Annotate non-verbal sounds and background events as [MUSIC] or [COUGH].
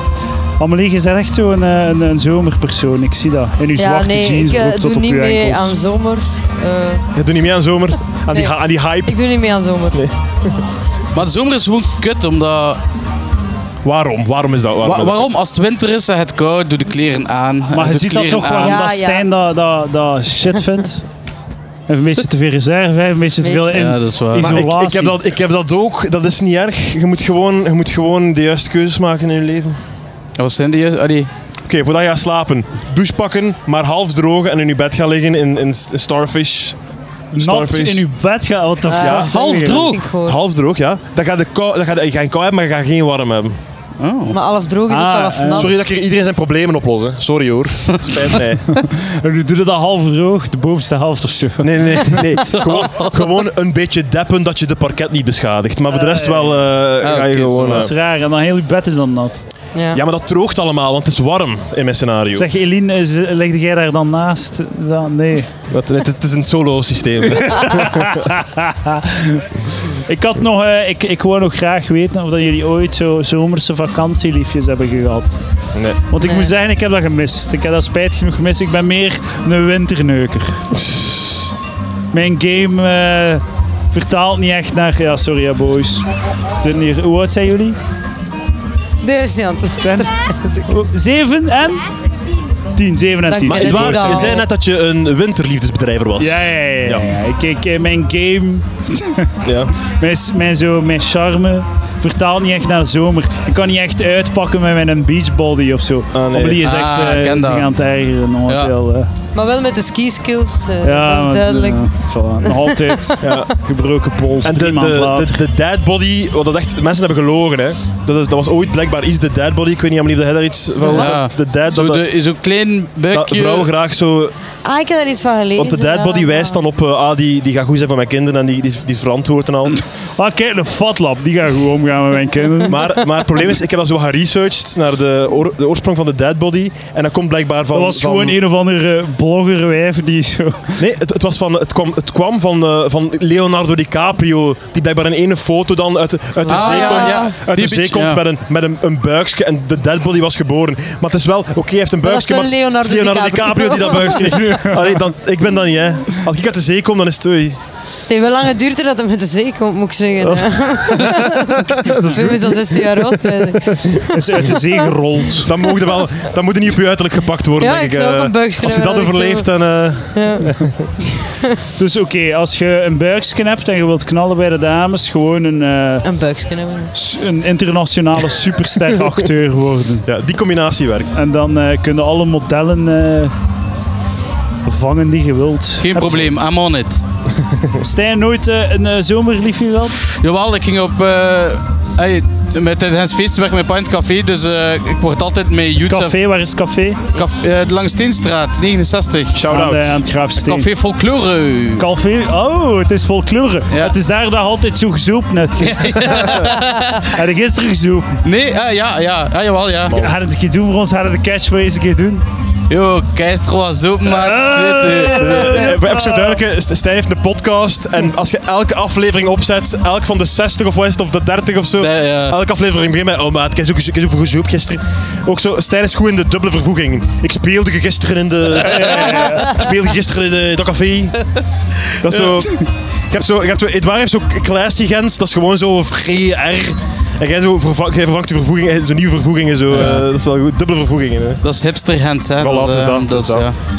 Amelie, je bent echt zo'n eh, een, een zomerpersoon. Ik zie dat. In uw Ja, zwarte nee, ik eh, jeansbroek doe tot op niet uw mee enkels. aan zomer. Eh, Je doet niet mee aan zomer. Aan, die, Nee. hy- aan die hype. ik doe niet mee aan zomer. Maar de zomer is gewoon kut, omdat... Waarom? Waarom is dat? Waarom? Wa- waarom? Als het winter is en het koud, doe de kleren aan. En Maar je doe ziet dat kleren toch aan. waarom Ja, dat ja. Stijn dat, dat, dat shit vindt. Even een beetje te veel reserve, even een beetje te veel in Ja, dat is waar. Maar ik, ik, isolatie. heb dat, ik heb dat ook. Dat is niet erg. Je moet gewoon, je moet gewoon de juiste keuzes maken in je leven. Oké, Ja, Wat zijn die? juist? Ah, die- voordat je gaat slapen. Douche pakken, maar half drogen en in je bed gaan liggen in, in Starfish. Nat Starfish. in uw bed gaan. Wat de Ja. fuck? zeg Half je? droog. Ik hoor. Half droog, ja. Dan ga je, de kou, dan ga je, je gaat geen kou hebben, maar je gaat geen warm hebben. Oh. Maar half droog is Ah, ook half eh, nat. Sorry dat ik hier iedereen zijn problemen oplos. hè. Sorry hoor. [LAUGHS] Spijt mij. En nu doe je dat half droog, de bovenste helft of zo. Nee, nee, nee. Gewoon, gewoon een beetje deppen dat je de parket niet beschadigt. Maar voor de rest wel eh, Ah, ga je oké, gewoon... zo. eh, Dat is raar. En dan heel uw bed is dan nat. Ja. ja, maar dat droogt allemaal, want het is warm in mijn scenario. Zeg, Eline, is- legde jij daar dan naast? Dan, nee. Dat, het, is- het is een solo [LAUGHS] systeem. Ik, had nog, eh, ik, ik wou nog graag weten of dat jullie ooit zo zomerse vakantieliefjes hebben gehad. Nee. Want ik Nee. moet zeggen, ik heb dat gemist. Ik heb dat spijt genoeg gemist. Ik ben meer een winterneuker. Mijn game eh, vertaalt niet echt naar... Ja, sorry hè, boys. We Zitten hier, hoe oud zijn jullie? Dit is niet aan het Ben? luisteren. Oh, Zeven en? Tien, zeven en Dank tien. Maar je. het doe waar, dat je al. zei net dat je een winterliefdesbedrijver was. Ja, ja, ja. ja, ja. Ik, ik, eh, mijn game, Ja. mijn, s- mijn, zo, mijn charme vertaalt niet echt naar zomer. Ik kan niet echt uitpakken met mijn beachbody of zo. Ah, nee. Amelie is echt Ah, ik eh, ken zich dat. aan het ergeren momenteel. eh. Maar wel met de ski skills. eh, Ja, dat maar, is duidelijk. eh, voilà. Nog [LAUGHS] altijd gebroken pols, En de, drie de, maanden de, later. de, dead body, wat dat echt, mensen hebben gelogen. Hè. Dat, is, dat was ooit blijkbaar iets, de dead body. Ik weet niet, Amelie, of jij daar iets van Ja. hoort? De eh, dead, Zo dat, de- Zo'n klein dat buikje. vrouwen graag zo Ah, ik heb daar iets van gelezen. Want de deadbody ja. wijst dan op, eh, ah, die, die gaat goed zijn voor mijn kinderen en die, die, is- die is verantwoord en [LAUGHS] al. Ah, kijk, de fatlap. Die gaat goed omgaan met mijn [LAUGHS] kinderen. Maar, maar het probleem is, ik heb al zo geresearched naar de, oor- de oorsprong van de deadbody. En dat komt blijkbaar van... Dat was van- gewoon een of andere bloggerwijf die zo... [LAUGHS] Nee, het, het, was van, het kwam, het kwam van, eh, van Leonardo DiCaprio, die blijkbaar in ene foto dan uit de, uit de Ah, zee ja, komt, ja. Uit de Die zee beetje, komt ja. met, een, met een, een buikje en de deadbody was geboren. Maar het is wel, oké, hij heeft een Maar dat is buikje, maar het is Leonardo, wel Leonardo DiCaprio. die dat buikje heeft. Allee, dan, ik ben dat niet, hè. Als ik uit de zee kom, dan is het... oei. Het heeft wel lange duurt dat hij met de zee komt, moet ik zeggen. Oh. Dat- [LAUGHS] hè. Ik ben met zo'n 16 jaar oud. hè. is uit de zee gerold. Dan mogen wel, dan moet je niet op je uiterlijk gepakt worden, Ja, denk ik zou eh. ook een buikje Als je hebben, dat dat ik overleeft, dan... eh, Dus oké, als je een buiksken hebt en je wilt knallen bij de dames, gewoon een, eh, Een buiksken hebben. su- een internationale [LAUGHS] supersteracteur worden. ja, die combinatie werkt. En dan eh, kunnen alle modellen eh, vangen die je wilt. Geen Heb je- probleem, I'm on it. Stijn, nooit eh, een eh, zomerliefje gehad? Jawel, ik ging op. eh, hey, met tijdens het feestwerk met Pint Café, dus eh, ik word altijd met Jutta... Café, waar is het café? Caf- eh, langs Steenstraat, 69. Aan, Shout-out. eh, aan het Graafsteen. Café Folklore. Café, oh, het is vol kleuren. Ja. Het is daar dat altijd zo gezopen [LAUGHS] net. [LAUGHS] Had je gisteren gezopen. nee, ah, ja, ja, ah, jawel, ja. Had het een keer doen voor ons, had het de cash voor eens een keer doen. Yo, keister was open, maar het zit, eh. Eh, eh, Even zo duidelijk, St- Stijn heeft een podcast en als je elke aflevering opzet, elk van de 60 of wat is het, of de 30 of zo, Nee, ja. elke aflevering begint met, oh maat, kijk ook, kijk ook een goed zoep gisteren. Ook zo, Stijn is goed in de dubbele vervoeging. Ik speelde je gisteren in de... Ik speelde je gisteren in de, dat café. Dat is zo... Je hebt zo, je hebt zo Edouard heeft zo classy gens, dat is gewoon zo vrij R. En jij, zo verva- jij vervangt je vervoeging, zo nieuwe vervoegingen, zo, eh, dat is wel goed. Dubbele vervoegingen, hè. Dat is hipster Gent, hè. Voilà, het is eh, dat, het is dat. ja.